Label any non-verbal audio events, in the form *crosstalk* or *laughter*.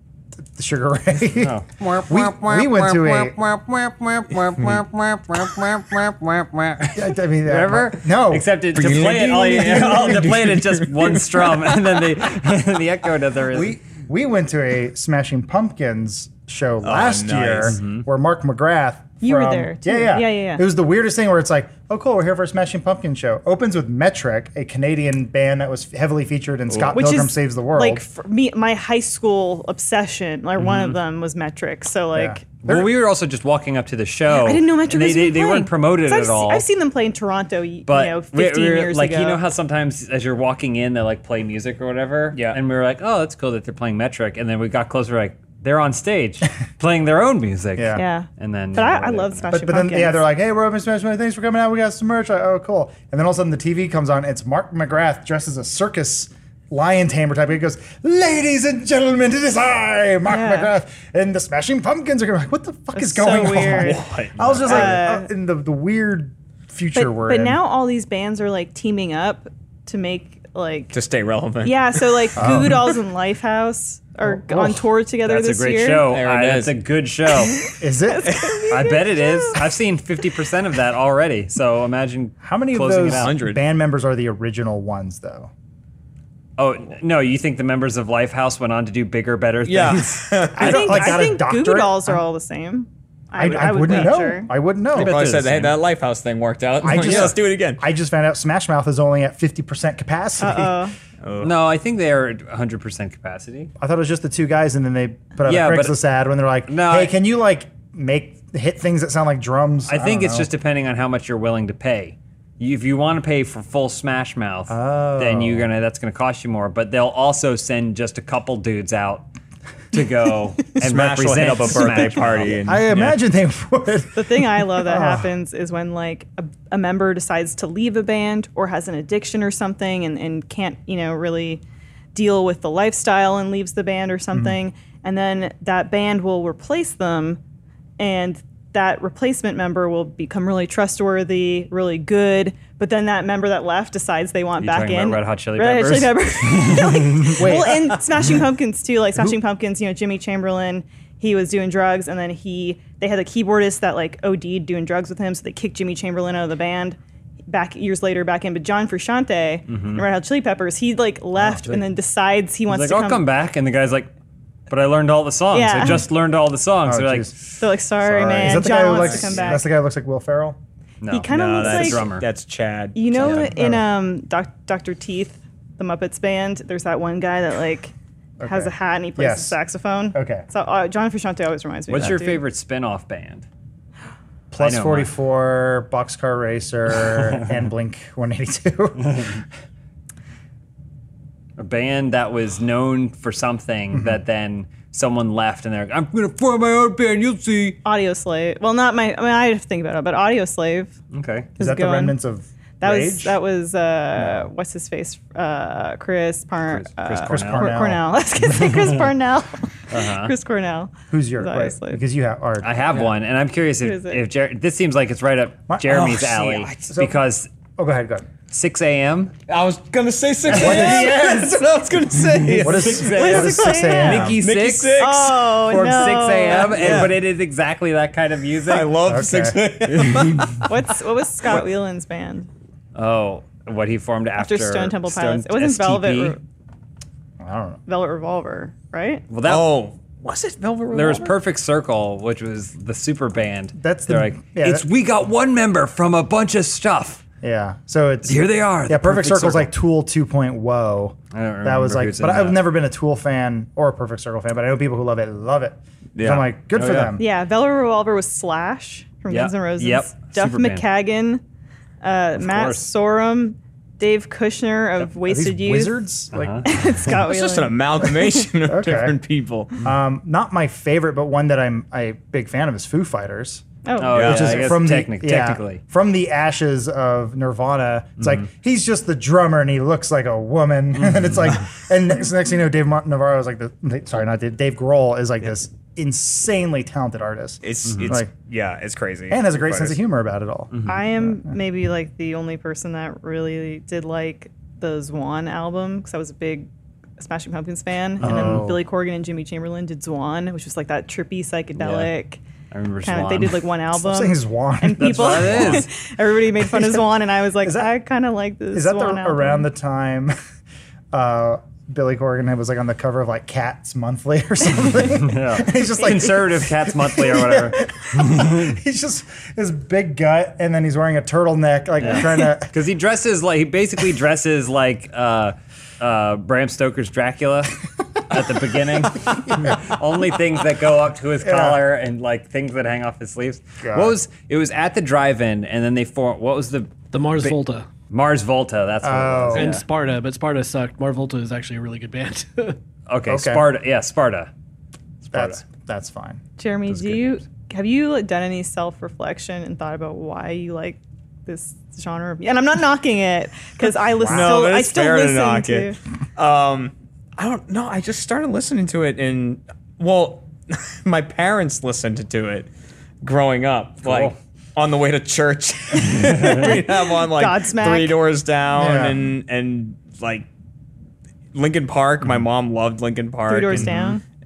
the Sugar *laughs* Ray. Oh. We, we went to a. *laughs* I I mean, uh, Remember? No. Except it, to play it, all you, all- to play it, it's just one strum, *laughs* and then the the echo does the we we went to a Smashing Pumpkins show last Oh, nice. Mm-hmm. year where Mark McGrath. You were from- there, too. Yeah, yeah, Yeah, yeah, yeah. It was the weirdest thing where it's like, oh, cool, we're here for a Smashing Pumpkins show. Opens with Metric, a Canadian band that was heavily featured in Scott Which Pilgrim is Saves the World. like for me, my high school obsession. Like one of them was metrics. So like. Well, we were also just walking up to the show. I didn't know Oh, and Metric They, was they, even they playing. weren't promoted 'Cause I've at se- all. I've seen them play in Toronto, y- but you know, we- we 15 were- years like ago. you know how sometimes as you're walking in they like play music or whatever Yeah. and we were like oh that's cool that they're playing metric and then we got closer like they're on stage playing their own music. Yeah. Yeah. And then, But you know, I, I whatever. love Smash But, but then yeah, they're like, hey, we're open Smash Bros. Thanks for coming out. We got some merch. Like, oh, cool. And then all of a sudden the TV comes on. It's Mark McGrath dressed as a circus lion tamer type. He goes, ladies and gentlemen, it is I, Mark Yeah. McGrath, and the Smashing Pumpkins are going. Like, what the fuck That's is going so weird. *laughs* on? What? I was just like Uh, uh, in the, the weird future but, we're but in. now all these bands are like teaming up to make like to stay relevant. yeah. So like *laughs* Goo Um. Goo Dolls and Lifehouse are Oh, on oh. tour together That's a this great year. show. There it I- is. That's a good *laughs* show. is it? I bet it is. I've seen 50% of that already. So imagine *laughs* How many of closing those it out. 100. band members are the original ones though? Oh, n- no, you think the members of Lifehouse went on to do bigger, better things? Yeah. *laughs* I think like, I got a think Goo Goo doctorate? Dolls are all the same. I, I, would wouldn't know. wager. I wouldn't know. bet they're Probably said, the hey, same. that Lifehouse thing worked out. I just- yeah, *laughs* let's do it again. I just found out Smash Mouth is only at 50% capacity. Uh, No, I think they are at 100% capacity. I thought it was just the two guys, and then they put out Yeah, a but- Craigslist ad when they're like, No, "Hey, I- can you like make hit things that sound like drums?" I think don't it's know. just depending on how much you're willing to pay. You- If you want to pay for full Smash Mouth, Oh. then you're gonna that's gonna cost you more. But they'll also send just a couple dudes out to go and Smash will hit represent up a Smash birthday Mouth. party. And, I imagine they *laughs* would. the thing I love Oh. that happens is when like a, a member decides to leave a band or has an addiction or something and, and can't you know really deal with the lifestyle and leaves the band Mm-hmm. or something, and then that band will replace them, and that replacement member will become really trustworthy, really good. But then that member that left decides they want You back talking about in Red Hot Chili Red Hot Chili Peppers. Like, *laughs* Wait. well, and *laughs* Smashing Pumpkins too. Like Smashing Pumpkins, you know, Jimmy Chamberlain, he was doing drugs, and then he they had a keyboardist that like OD'd doing drugs with him, so they kicked Jimmy Chamberlain out of the band. Back years later, back in, but John Frusciante Mm-hmm. and Red Hot Chili Peppers, he like Oh, left dude. and then decides he wants He's like, to I'll come. come. back, and the guy's like, "But I learned all the songs. Yeah. I just learned all the songs." Oh, They're like, jeez. They're like, sorry, Sorry. man, Is that the John guy who wants looks? to come back. That's the guy who looks like Will Ferrell. "No, He kinda no, looks that's like- drummer. That's Chad. You know, Yeah. uh, in um, Doc, Dr. Teeth, the Muppets band, there's that one guy that like has Okay. a hat and he plays the Yes. saxophone. Okay. So uh, John Frusciante always reminds me. of What's that your dude. favorite spin-off band? Plus know mine. *laughs* forty four, Boxcar Racer, and Blink one eighty two. A band that was known for something that then someone left, and they're like, "I'm gonna form my own band. You'll see." Audio Slave. Well, not my. I mean, I have to think about it, but Audio Slave. Okay. *laughs* Is Is that the going. remnants of That Rage? was that was uh, what's his face? Uh, Chris Parn. Chris- Chris uh, Chris Cor- Cornell. Cornell. *laughs* I was gonna say Chris Parnell. Chris Cornell. Who's your Is that right, his life? Because you have art. I have one, and I'm curious Who if, is it? if Jer- this seems like it's right up My- Jeremy's oh, see, alley I- so- because oh, go ahead, go ahead. 6 a.m. I was gonna say six. What is- a.m. *laughs* That's what I was gonna say. *laughs* What is six a.m.? What is What six is a.m.? Mickey Mickey Six, Six? Oh from no! 6 a.m. Yeah. And, but it is exactly that kind of music. *laughs* I love six. *laughs* What's what was Scott Whelan's band oh, what he formed after, after Stone Temple Stone- Pilots? It wasn't STP. Velvet Re- I don't know. Velvet Revolver, right? Well, that, oh, was it Velvet There was Revolver? Perfect Circle, which was the super band. That's the- They're like, yeah, it's that- we got one member from a bunch of stuff. Yeah. So it's Here they are. Yeah, the Perfect, Circle's like Tool I 2.0. don't That was remember like, who's but in I've that. never been a Tool fan or a Perfect Circle fan, but I know people who love it love it. So Yeah. I'm like, good Oh, for yeah. them. Yeah, Velvet Revolver was Slash from Yeah. Guns N' Roses. Yep. Duff Super band. McKagan, uh, Matt course. Sorum, Dave Kushner of Are these Wasted Youth, wizards? Uh-huh. Like, Scott It's just an Whelan. amalgamation of Okay. different people. um, not my favorite, but one that I'm a big fan of is Foo Fighters. Oh, Oh, yeah, Which I is guess from technic- the, yeah, technically. Mm-hmm. from the ashes of Nirvana. It's like he's just the drummer and he looks like a woman, *laughs* and it's like, Mm-hmm. and next, next thing you know, Dave Mar- Navarro is like the sorry, not Dave, Dave Grohl is like this insanely talented artist. It's it's Like- yeah, it's crazy. and has a great sense of humor about it all. I am maybe like the only person that really did like the Zwan album because I was a big Smashing Pumpkins fan, and Oh. then Billy Corgan and Jimmy Chamberlain did Zwan, which was like that trippy psychedelic I remember kind of. Swan. They did like one Stop saying *laughs* album. Zwan. And people, what it is. *laughs* everybody made fun of Zwan, and I was like, that- I kind of like this. *laughs* Is that the, Zwan album. around the time *laughs* uh, Billy Corgan was like on the cover of like Cats Monthly or *laughs* something? Yeah. *laughs* he's just *laughs* like conservative Cats Monthly or whatever. *laughs* he's just his big gut, and then he's wearing a turtleneck, like trying to. Because he dresses like he basically dresses like uh, uh, Bram Stoker's Dracula at the *laughs* beginning. Only things that go up to his collar and like things that hang off his sleeves. God. What was it was at the drive-in, and then they formed. What was the The Mars Volta Mars Volta? That's what it was. Oh. and *laughs* Sparta, but Sparta sucked. Mars Volta is actually a really good band. Okay, Oh, Okay. Sparta. Yeah, Sparta. that's that's fine. Jeremy, Those do good you names. have you like, done any self reflection and thought about why you like this genre? of And I'm not knocking it because I listen. No, still, but I it's still fair listen to knock to. it. Um, I don't know. I just started listening to it, and well, *laughs* my parents listened to it growing up, like on the way to church. *laughs* We'd have on like Godsmack. three doors down, Yeah. and and like Lincoln Park. My mom loved Lincoln Park. Three Doors and- Down?